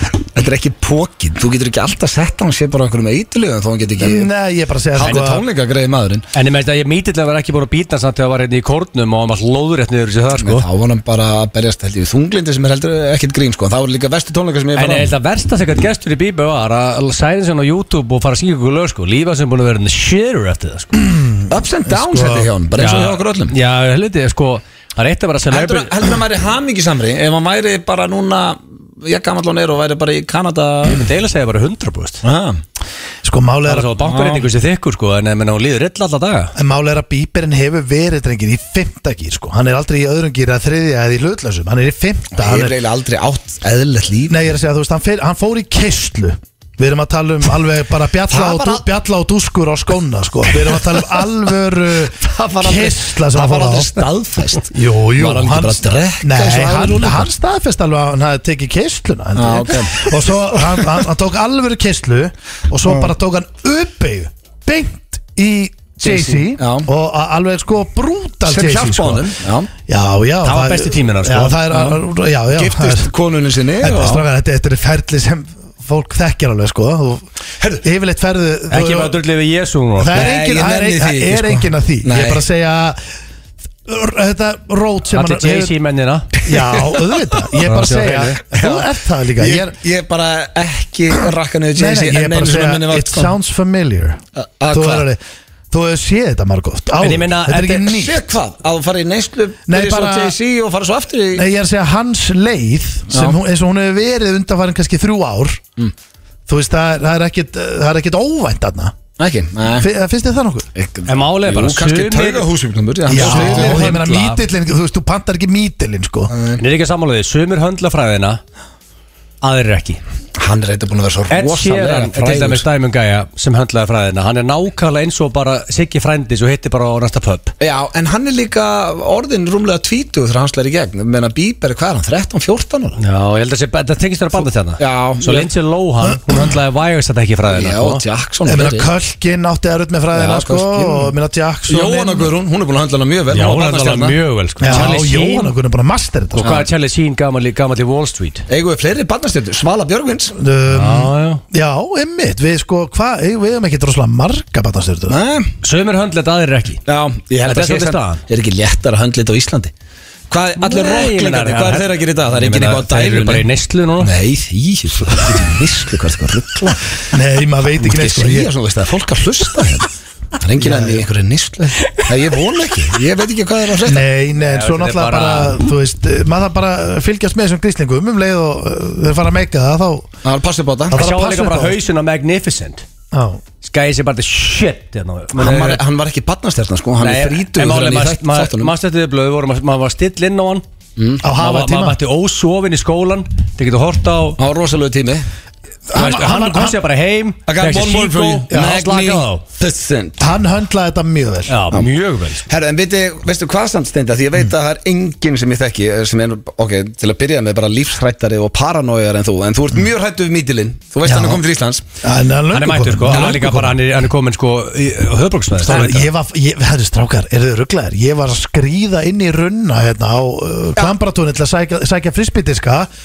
Þetta er ekki pókin Þú getur ekki alltaf sett hann sé bara okkur með eitilöðum Þó hann get ekki Nei, ég er bara að segja, Hann sko, er að- tónleika greið maðurinn En ég meint að ég mítilega var ekki búin að býta samt þegar það var hérna í kórnum og hann var lóðurétt niður þessi það Nei, sko Þá var hann bara að berjast held ég við þunglindi sem er heldur ekkert grín sko En það var líka vestu tónleika sem ég En ég held fara á að versta sem gætt gestur í Bíbe var að sæðin sem á YouTube og fara að syngja ykkur lög sko Lífa sem búin að vera shitter eftir það sko Ups and sko- downs heldur hjá hann, bara eins og hjá okkur öllum Já, helviti, sko, það er eitt að vera Heldur celebrity að maður er hamingisamri ef hann væri bara núna ég gammal hún er og væri bara í Kanada Ég myndi eiginlega segja bara 100% ah. Sko málið Það er er að svo bankarreiningu sem þykkur sko En menn hún líður illa alla daga En málega er að bíberinn hefur verið drengir í fymta gýr sko Hann er aldrei í öðrum gýr að þriðja eða í hlutlösum Hann er í fymta Það hann hefur er... eiginlega aldrei átt eðlilegt líf Nei ég er að segja þú veist hann, fyr, hann fór í keislu Við erum að tala um alveg bara bjalla, Það og, var al... al- bjalla og dúskur á skóna sko Við erum að tala um alvöru keisla sem það var hann fór á aldrei staðfæst Jú, jú, Var hann ekki bara að drekka Nei, eins og aðrir hann, unglingar? hann staðfest alveg að hann hafði tekið keisluna Já, ok. Og svo hann, hann, hann tók alvöru keislu Og svo bara tók hann uppeyju Beint í Jay-Z, Jay-Z já. Og a- alveg sko brútal Sem Jay-Z hjálpa sko. honum, já. Já, já Það var besti tíminn hans, sko. Já, það er Já, já það er- Giftist konunni sinni Þetta er og- strákar, þetta- þetta er ferli sem fólk þekkir alveg sko og Herðu. Yfirleitt ferðu þú- Ekki bara drullið við Jésu núna Það er Nei, engin, ég það er, nenni engin, því það ekki, er sko. engin að því Ég Nei. er bara að segja r- Þetta rót sem Allir hefur- Jay-Z mennina Já, auðvitað Ég er bara að Já, segja já, Þú ert það líka Ég Ég er ég er bara ekki rakka niður Nei, nei, Jay-Z ég er en einu bara að sinni segja minni var- It sounds familiar A- að Þú hvað? er alveg Þú hefur séð þetta margótt En ég meina, Þetta er ekki þetta- nýtt Sér hvað, að þú farið í neyslu Nei, byrja svo bara- á Jay-Z og farið svo aftur í Nei, ég er að segja hans leið sem hún, eins og hún hefur verið undanfærin kannski þrjú ár Þú veist, það er, það er ekkit það er ekkit óvænt aðna Ekki, nei Finnst þið það nokkuð? En málið er bara, Jú, kannski sumir- taugahúsvíknumur Já, sumir og ég meina höndla. mítillin, þú veist, þú pantar ekki mítillin sko En er ekki að sammála því Sumir höndla fræðina Aðrir ekki Hann er eitthvað búin að vera svo Ed Sheeran er til dæmis frægur dæmum gæja sem höndlaði fræðina Hann er nákvæmlega eins og bara Siggi frændis og hittir bara á næsta pub Já, en hann er líka orðin rúmlega tvítuð þegar hann slæri í gegn Menna Bieber, hvað er hann, 13, 14 ára? Já, ég held að sé, þetta tengist þér að banda þérna Já. Svo Lindsay Lohan, hún höndlaði Wires þetta ekki fræðina sko. Já, Jackson Ég meina fleiri. Kölkin átti að rutt með fræðina Já, sko Kölkin. og ég meina Jackson Jóhanna Guðrún, hún er búin að höndla hana mjög vel Já, var hún höndlaði barnastjarna. Já, Jóhanna Guðrún er bara að master þetta hana mjög vel sko. Charlie Sheen Og sko hvað er Charlie Sheen gammal í, gamall í Wall Street? Eigum við fleiri barnastjöndu, Svala Björgvins um, já Já, ymmit, við sko, hvað, ey, við hefum ekki droslega marga batastyrtu Nei, Sumir höndlet aðrir ekki já, ég held Þetta er að sé svolítið samt- staðan. Er ekki léttar að höndla þetta á Íslandi? Hvað, allir Nei, ég meina, rocklingandi, hvað er þeirra að gera í dag? Það er Ég enginn meina, eitthvað á Þeir eru bara í dælunni neyslu núna Nei, því, þú getur mislu hvað þetta ruggla Nei, maður veit Þú mátt ekki neitt ekki sko segja ég, svona, veist það, fólk að hlusta hérna Það er enginn enn í einhverju nýslu Nei, ég vona ekki, ég veit ekki hvað er að frétta Nei, nei, en Nei, svo þetta er náttúrulega bara, bara- þú veist, eh, maður þarf bara að fylgjast með þessum gríslingum um leið og eh, þeir fara að meika það, þá, Það er passið bóta Það þarf Það að sjá passa líka upp bara á það. hausin á Magnificent já, Skæði sér bara þetta shit hérna. hann var, hann var ekki barnastjarnar sko, hann er frítur En þegar máli, hann í þætt- maður þáttunum Mm. stætti þið blöð voru- Maður var still inn á hann á hafa Maður tíma mætti ósofin í skólan Þið getur hort á Það var rosalegu tími þú veist, Hann kom sér bara heim I got fékk sér one more for síkó, you já, slakaði á. Magni the Scent Hann höndlaði þetta mjög vel Já, mjög vel sko. Herru, en veitu, veistu hvað samt steinda Því ég veit að það er enginn sem ég þekki eh, sem er, ok, til að byrja með bara lífsrættari og paranoiðar en þú, en þú ert mjög rættu við mítilinn, þú veist Já. hann er komið til Íslands Hann er Hann löngu er mættur sko kominn, Hann er löngu líka bara, hann er- hann er komin sko Það Höfbruksmaður er, ég var, ég, herri strákar, eru þið rugglaðir? Ég var að skríða inn í runna hérna á uh, klambratúni til að sækja, sækja frisbytiska